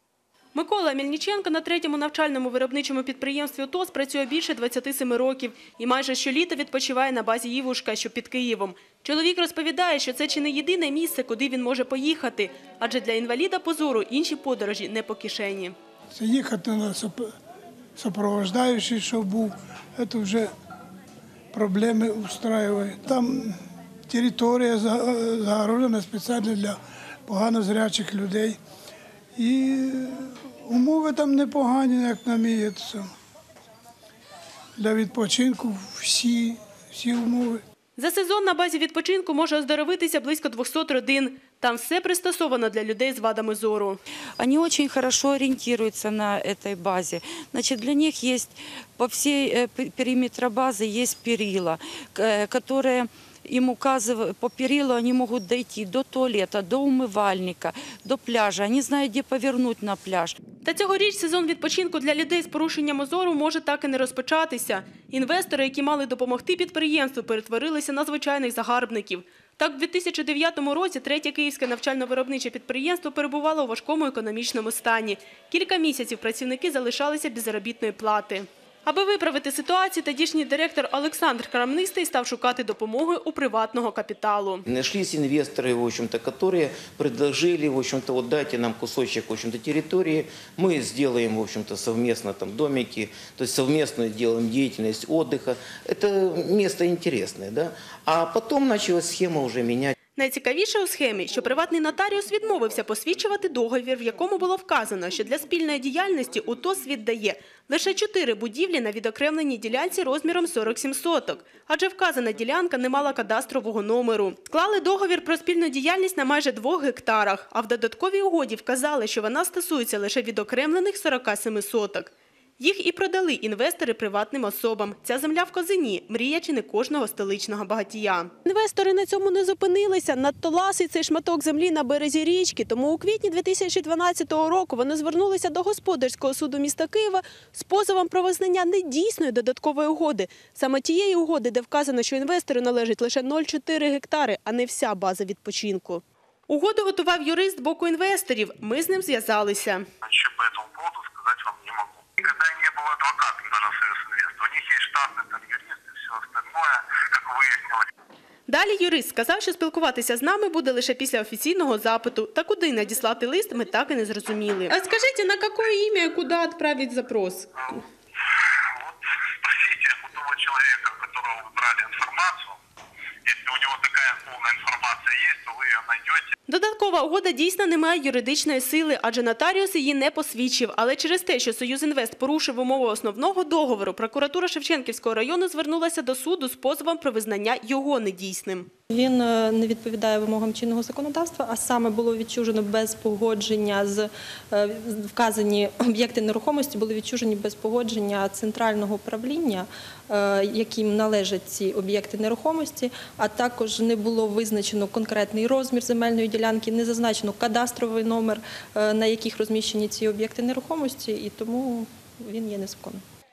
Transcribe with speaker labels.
Speaker 1: Микола Мельниченко на третьому навчальному виробничому підприємстві УТОС працює більше 27 років і майже щоліта відпочиває на базі Євушка, що під Києвом. Чоловік розповідає, що це чи не єдине місце, куди він може поїхати, адже для інваліда позору інші подорожі не по кишені.
Speaker 2: Це їхати на суп- супроводжаючий, що був, це вже проблеми устраює. Там територія за- загорожена спеціально для поганозрячих людей. І Умови там непогані, як на мій для відпочинку всі, всі умови.
Speaker 1: За сезон на базі відпочинку може оздоровитися близько 200 родин. Там все пристосовано для людей з вадами зору.
Speaker 3: Вони дуже хорошо орієнтуються на цій базі. Значить, для них є по всій э, периметру бази є перила, які э, им указывают, по перилу они могут дойти до туалета, до умывальника, до пляжа. Они знают, где повернуть на пляж.
Speaker 1: Та цьогоріч сезон відпочинку для людей з порушенням зору може так і не розпочатися. Інвестори, які мали допомогти підприємству, перетворилися на звичайних загарбників. Так, в 2009 році третє київське навчально-виробниче підприємство перебувало у важкому економічному стані. Кілька місяців працівники залишалися без заробітної плати. Аби виправити ситуацію, тодішній директор Олександр Крамнистий став шукати допомоги у приватного капіталу.
Speaker 4: Нашлись інвестори, які предложили, дати нам кусочек, території. Ми зробимо, в домики, то есть совместно делаем деятельность отдыха. Это? А потім почалася схема вже міняти.
Speaker 1: Найцікавіше у схемі, що приватний нотаріус відмовився посвідчувати договір, в якому було вказано, що для спільної діяльності УТОС віддає лише чотири будівлі на відокремленій ділянці розміром 47 соток, адже вказана ділянка не мала кадастрового номеру. Склали договір про спільну діяльність на майже двох гектарах, а в додатковій угоді вказали, що вона стосується лише відокремлених 47 соток. Їх і продали інвестори приватним особам. Ця земля в Козині – мрія чи не кожного столичного багатія. Інвестори на цьому не зупинилися. Надто ласий цей шматок землі на березі річки. Тому у квітні 2012 року вони звернулися до господарського суду міста Києва з позовом про визнання недійсної додаткової угоди. Саме тієї угоди, де вказано, що інвестору належить лише 0,4 гектари, а не вся база відпочинку. Угоду готував юрист боку інвесторів. Ми з ним зв'язалися.
Speaker 5: Ничего по этому поводу сказать вам не могу стал адвокатом даже Союз Инвест. У них есть штатный там юрист и все остальное, как выяснилось.
Speaker 1: Далі юрист сказав, що спілкуватися з нами буде лише після офіційного запиту. Та куди надіслати лист, ми так і не зрозуміли. А скажіть, на яке ім'я і куди відправити запрос?
Speaker 5: Е, ну, вот у того чоловіка, у которого вы брали информацию. Если у него такая полная информация есть, то вы ее найдете.
Speaker 1: Додаткова угода дійсно не має юридичної сили, адже нотаріус її не посвідчив. Але через те, що Союзінвест порушив умови основного договору, прокуратура Шевченківського району звернулася до суду з позовом про визнання його недійсним.
Speaker 6: Він е, не відповідає вимогам чинного законодавства, а саме було відчужено без погодження з е, вказані об'єкти нерухомості були відчужені без погодження центрального управління, е, яким належать ці об'єкти нерухомості, а також не було визначено конкретний розмір земельної ділянки, не зазначено кадастровий номер, на яких розміщені ці об'єкти нерухомості, і тому він є незаконним.